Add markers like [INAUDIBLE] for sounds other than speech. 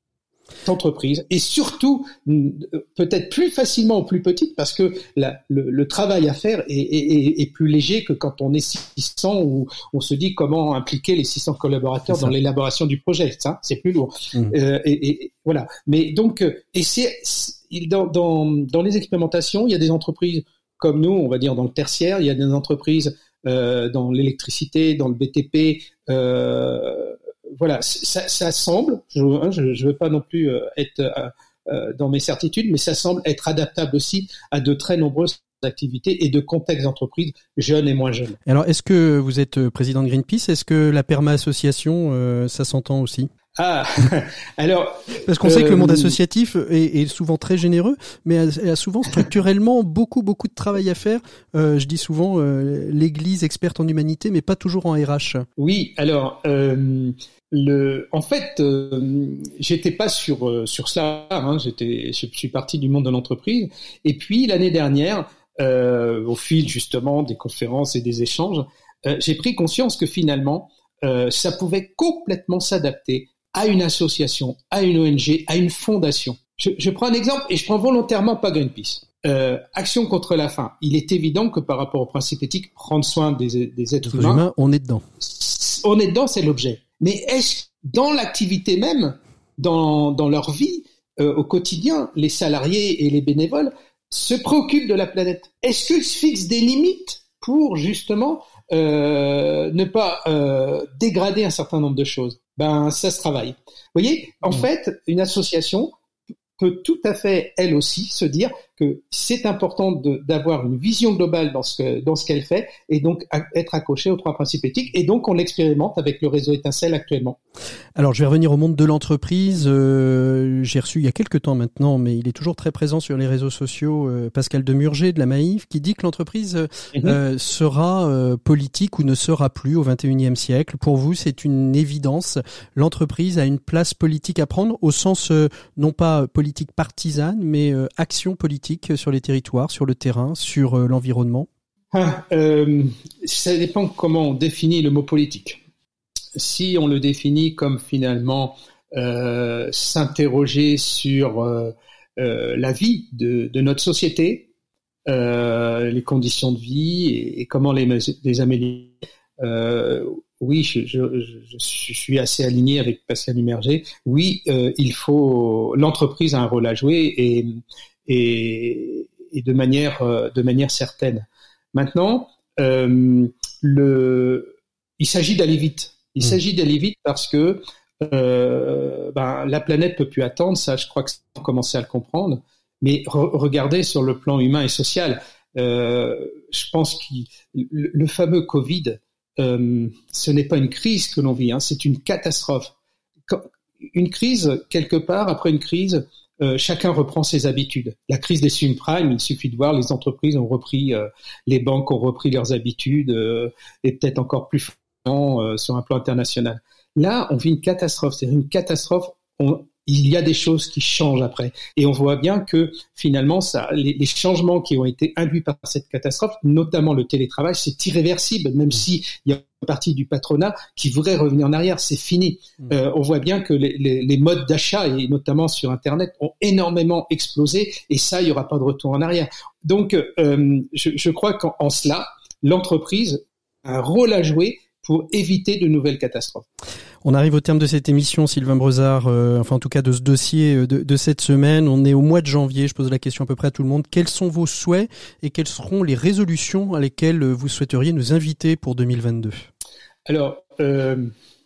entreprise et surtout peut-être plus facilement aux plus petites parce que la, le, travail à faire est, est, est, plus léger que quand on est 600 ou on se dit comment impliquer les 600 collaborateurs dans l'élaboration du projet. Ça, c'est plus lourd. Mmh. Euh, et, et, voilà. Mais donc, et c'est dans, dans, dans les expérimentations, il y a des entreprises comme nous, on va dire dans le tertiaire, il y a des entreprises euh, dans l'électricité, dans le BTP. Euh, voilà, ça, ça semble, je ne hein, veux pas non plus euh, être euh, euh, dans mes certitudes, mais ça semble être adaptable aussi à de très nombreuses activités et de contextes d'entreprise jeunes et moins jeunes. Alors, est-ce que vous êtes président de Greenpeace? Est-ce que la Perma Association, ça s'entend aussi? Ah, [LAUGHS] alors. Parce qu'on sait que le monde euh, associatif est, souvent très généreux, mais a, souvent structurellement [LAUGHS] beaucoup, beaucoup de travail à faire. Euh, je dis souvent euh, l'Église experte en humanité, mais pas toujours en RH. Oui, alors. le, en fait, j'étais pas sur sur cela. Hein, j'étais, je suis parti du monde de l'entreprise. Et puis l'année dernière, au fil justement des conférences et des échanges, j'ai pris conscience que finalement, ça pouvait complètement s'adapter à une association, à une ONG, à une fondation. Je, je prends un exemple et je prends volontairement pas Greenpeace. Euh, action contre la faim. Il est évident que par rapport au principe éthique, prendre soin des, des êtres humains, on est dedans. On est dedans, c'est l'objet. Mais est-ce dans l'activité même, dans, dans leur vie euh, au quotidien, les salariés et les bénévoles se préoccupent de la planète? Est-ce qu'ils se fixent des limites pour justement euh, ne pas euh, dégrader un certain nombre de choses? Ben ça se travaille. Vous voyez, en mmh. fait, une association peut tout à fait, elle aussi, se dire que c'est important d'avoir une vision globale dans ce dans ce qu'elle fait et donc être accroché aux trois principes éthiques. Et donc on l'expérimente avec le réseau Étincelle actuellement. Alors je vais revenir au monde de l'entreprise. Euh, j'ai reçu il y a quelques temps maintenant, mais il est toujours très présent sur les réseaux sociaux, euh, Pascal Demurger de la Maïf, qui dit que l'entreprise euh, mhm. sera politique ou ne sera plus au 21e siècle. Pour vous, c'est une évidence. L'entreprise a une place politique à prendre au sens non pas politique partisane, mais action politique sur les territoires, sur le terrain, sur euh, l'environnement? Ah, euh, Ça dépend comment on définit le mot politique. Si on le définit comme finalement euh, s'interroger sur la vie de, notre société, les conditions de vie et, comment les, les améliorer. oui, je, suis assez aligné avec Pascal Humerger. Oui, il faut l'entreprise a un rôle à jouer et, et, de manière euh, de manière certaine. Maintenant, euh, le, il s'agit d'aller vite. Il hmm. s'agit d'aller vite parce que euh, ben, la planète peut plus attendre. Ça, je crois que on commencer à le comprendre. Mais regardez sur le plan humain et social. je pense que le, fameux Covid, ce n'est pas une crise que l'on vit, hein, c'est une catastrophe. Une crise, quelque part, après une crise, euh, chacun reprend ses habitudes. La crise des subprimes, il suffit de voir, les entreprises ont repris, euh, les banques ont repris leurs habitudes euh, et peut-être encore plus sur un plan international. Là, on vit une catastrophe, c'est une catastrophe. Il y a des choses qui changent après. Et on voit bien que finalement, ça, les, les changements qui ont été induits par cette catastrophe, notamment le télétravail, c'est irréversible, même si il y a une partie du patronat qui voudrait revenir en arrière, c'est fini. Mm. Euh, on voit bien que les, les, les modes d'achat, et notamment sur Internet, ont énormément explosé, et ça, il n'y aura pas de retour en arrière. Donc, euh, je, je crois qu'en cela, l'entreprise a un rôle à jouer pour éviter de nouvelles catastrophes. On arrive au terme de cette émission, Sylvain Brezard, euh, enfin en tout cas de ce dossier euh, de, cette semaine. On est au mois de janvier, je pose la question à peu près à tout le monde. Quels sont vos souhaits et quelles seront les résolutions à lesquelles vous souhaiteriez nous inviter pour 2022 Alors, euh,